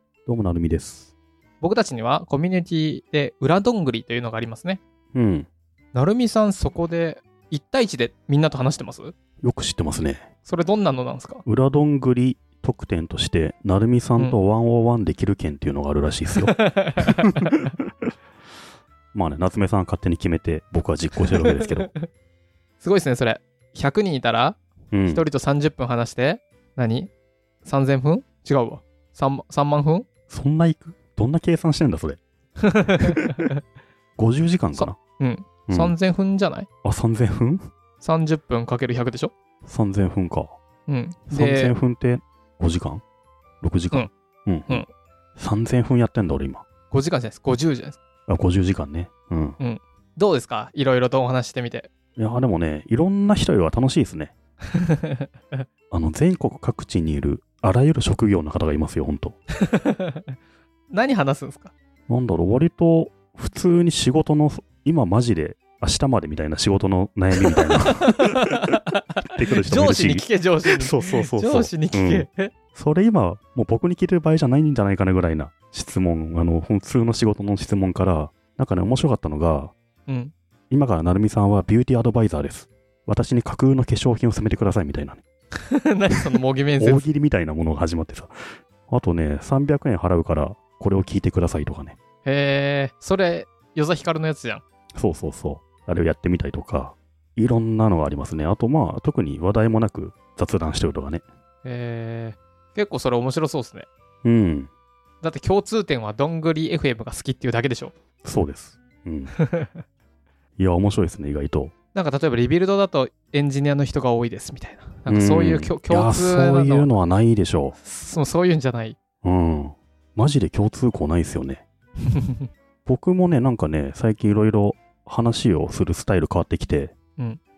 どうもなるみです。僕たちにはコミュニティで裏どんぐりというのがありますね。うん。なるみさんそこで1対1でみんなと話してますよく知ってますね。それどんなのなんですか裏どんぐり特典として、なるみさんとワンオワンできる券っていうのがあるらしいです よ。まあね、夏目さん勝手に決めて、僕は実行してるわけですけど。 すごいですね、それ。100人いたら うん。 1人と30分話して、何 ?3000 分違うわ。3, 3万分そんないくどんな計算してんだ、そ れ。50時間かな。うん。うん、 3000分じゃないあ、3000分 ?30 分かける100でしょ ?3000 分か。うん。 3000で、分って5時間 ?6 時間、うん、うんうん3000分やってんだ、俺今。 5時間じゃないです。50じゃないです。あ、50時間ね。うん。どうですかいろいろとお話ししてみて。 いや、でもね、いろんな人よりは楽しいですね。あの、全国各地にいる、あらゆる職業の方がいますよ、ほんと。何話すんですかなんだろう、割と、普通に仕事の、今マジで、明日までみたいな仕事の悩みみたいな、ってくる人もい 上る司にし。聞け、上司に。 そうそうそうそう。上司に聞け。それ今、もう僕に聞いてる場合じゃないんじゃないかなぐらいな質問、あの、普通の仕事の質問から、なんかね、面白かったのが、うん。今からなるみさんはビューティーアドバイザーです。私に架空の化粧品を勧めてくださいみたいなね、 何その模擬面大接。喜利みたいなものが始まってさ。あとね、300円払うから、これを聞いてくださいとかね。へえ、それ、与座ヒカルのやつじゃん。そうそうそう。あれをやってみたりとか、いろんなのがありますね。あとまあ、特に話題もなく雑談してるとかね。へえ、結構それ面白そうですね。うん、だって共通点はどんぐり FM が好きっていうだけでし ょ。そうです。うん。いや、面白いですね、意外と。なんか例えばリビルドだとエンジニアの人が多いですみたいな。なんかそういうきょん共通いやなそういうののはないでしょそうそういうんじゃ ない。う。うん。マジで共通項ないですよね。僕もね、なんかね、最近いろいろ話をするスタイル変わってきて、うん